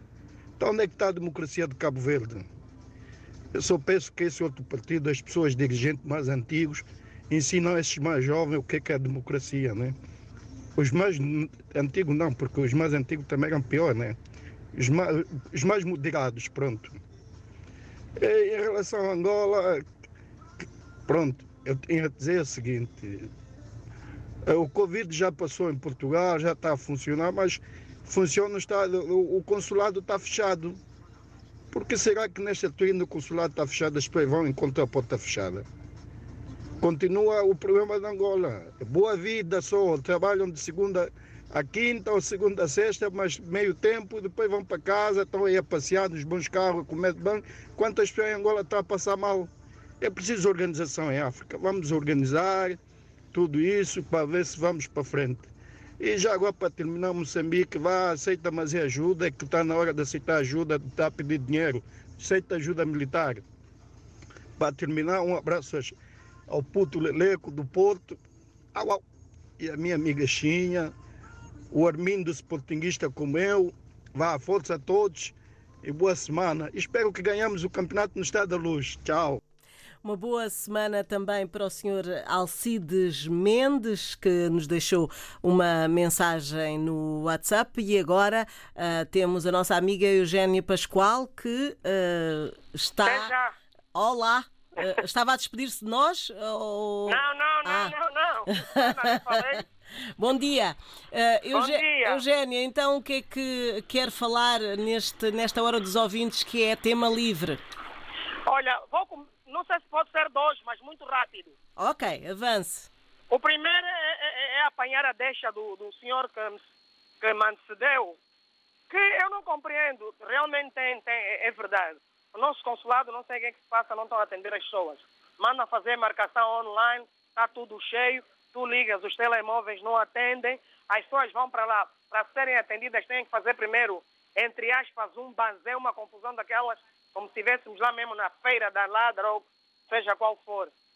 Então, onde é que está a democracia de Cabo Verde? Eu só penso que esse outro partido, as pessoas dirigentes mais antigos, ensinam esses mais jovens o que é, que é a democracia, né? Os mais n- antigos não, porque os mais antigos também eram pior, né? Os mais, os mais moderados, pronto. E em relação a Angola, pronto, eu tenho a dizer o seguinte, eh, O Covid já passou em Portugal, já está a funcionar, mas funciona, o estado- o o consulado está fechado. Por que será que nesta altura ainda o consulado está fechado, as pessoas vão encontrar a porta fechada? Continua o problema da Angola. Boa vida só, trabalham de segunda a quinta ou segunda a sexta, mas meio tempo, depois vão para casa, estão aí a passear nos bons carros, a comer de banco. Quantas pessoas em Angola estão a passar mal? É preciso organização em África. Vamos organizar, tudo isso para ver se vamos para frente. E já agora para terminar, Moçambique, vá, aceita mas é ajuda, é que está na hora de aceitar ajuda, de estar a pedir dinheiro, aceita ajuda militar. Para terminar, um abraço aos- ao puto Leleco do Porto, au, au. e a minha amiga Xinha, o Armindo Sportinguista como eu, vá, força a todos e boa semana. Espero que ganhamos o campeonato no Estado da Luz. Tchau. Uma boa semana também para o Sr. Alcides Mendes, que nos deixou uma mensagem no WhatsApp. E agora ah, temos a nossa amiga Eugénia Pascoal, que ah, está. Olá! Ah, estava a despedir-se de nós? eh, Ou... Não, não, não, Ah. não, não. Não falei. Bom dia. Ah, Bom Eugé- dia. Eugénia, então o que é que quer falar neste, nesta hora dos ouvintes que é tema livre? Olha, vou com- não sei se pode ser dois, mas muito rápido. Ok, avance. O primeiro é, é- é apanhar a deixa do, do senhor que, me- que me antecedeu, que eu não compreendo. Realmente tem, tem, é, é verdade. O nosso consulado, não sei o que é que se passa, não estão a atender as pessoas. Manda fazer marcação online, está tudo cheio, tu ligas, os telemóveis não atendem, as pessoas vão para lá. Para serem atendidas, têm que fazer primeiro, entre aspas, um banzé, uma confusão daquelas, como se estivéssemos lá mesmo na feira da ladra ou seja qual for.